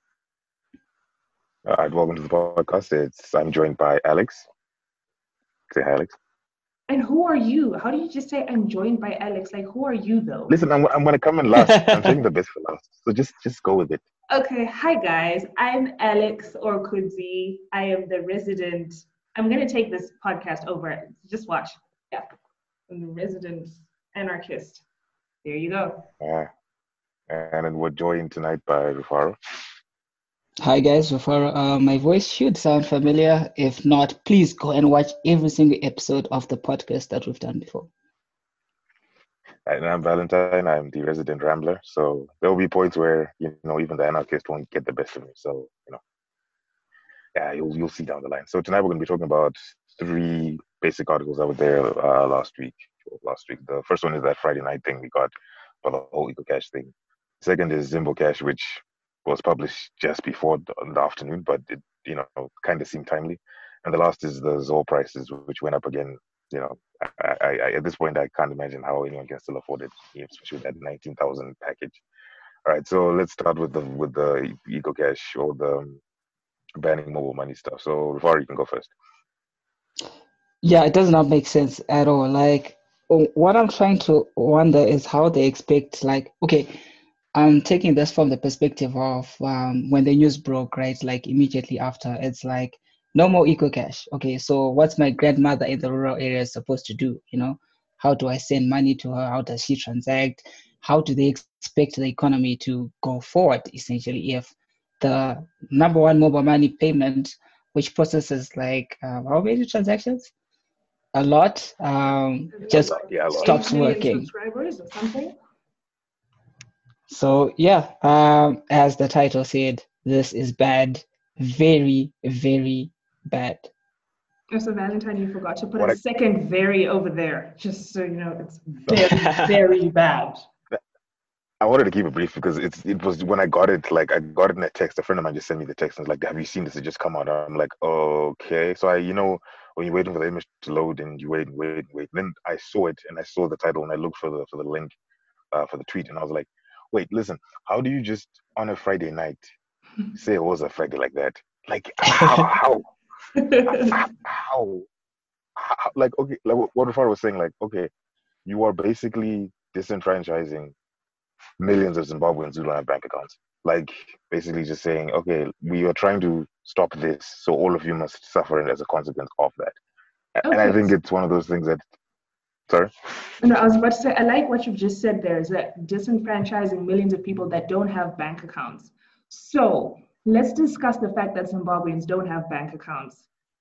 right, welcome to the podcast. It's I'm joined by Alex. Say hi, Alex. And who are you? How do you just say I'm joined by Alex? Like, who are you though? Listen, I'm, I'm gonna come in last. I'm saying the best for last, so just just go with it. Okay, hi guys. I'm Alex or Kudzi. I am the resident. I'm gonna take this podcast over. Just watch. Yeah, I'm the resident anarchist. There you go. Yeah. And we're joined tonight by Rufaro. Hi guys, Rufaro. Uh, my voice should sound familiar. If not, please go and watch every single episode of the podcast that we've done before. And I'm Valentine. I'm the resident rambler. So there will be points where you know even the anarchist won't get the best of me. So you know, yeah, you'll you'll see down the line. So tonight we're going to be talking about three basic articles that were there uh, last week. Last week, the first one is that Friday night thing we got for the whole EcoCash thing. Second is Zimbo Cash, which was published just before the, afternoon, but it you know kind of seemed timely. And the last is the ZOL prices, which went up again. You know, I, I, I, at this point, I can't imagine how anyone can still afford it, especially that nineteen thousand package. All right, so let's start with the with the EcoCash or the um, banning mobile money stuff. So, before you can go first. Yeah, it does not make sense at all. Like, what I'm trying to wonder is how they expect, like, okay, I'm taking this from the perspective of um, when the news broke, right? Like immediately after, it's like no more eco cash. Okay, so what's my grandmother in the rural area supposed to do? You know, how do I send money to her? How does she transact? How do they expect the economy to go forward? Essentially, if the number one mobile money payment, which processes like uh, how many transactions? A lot, um, just yeah, stops working. Subscribers or something so yeah, um, as the title said, this is bad, very, very bad. Oh, so Valentine, you forgot to put what a I, second very over there, just so you know it's very, very bad. I wanted to keep it brief because it's it was when I got it, like I got it in a text. A friend of mine just sent me the text and was like, "Have you seen this? It just come out." I'm like, "Okay." So I, you know, when you're waiting for the image to load and you wait and wait and wait, and then I saw it and I saw the title and I looked for the for the link uh, for the tweet and I was like, wait, listen, how do you just on a Friday night say it was a Friday like that? Like how how how, how, like okay, like what Rufar was saying, like okay, you are basically disenfranchising millions of Zimbabweans who don't have bank accounts. Like basically just saying, okay, we are trying to stop this, so all of you must suffer as a consequence of that. Okay. And I think it's one of those things that Sorry? I was about to say, I like what you've just said there is that disenfranchising millions of people that don't have bank accounts. So let's discuss the fact that Zimbabweans don't have bank accounts.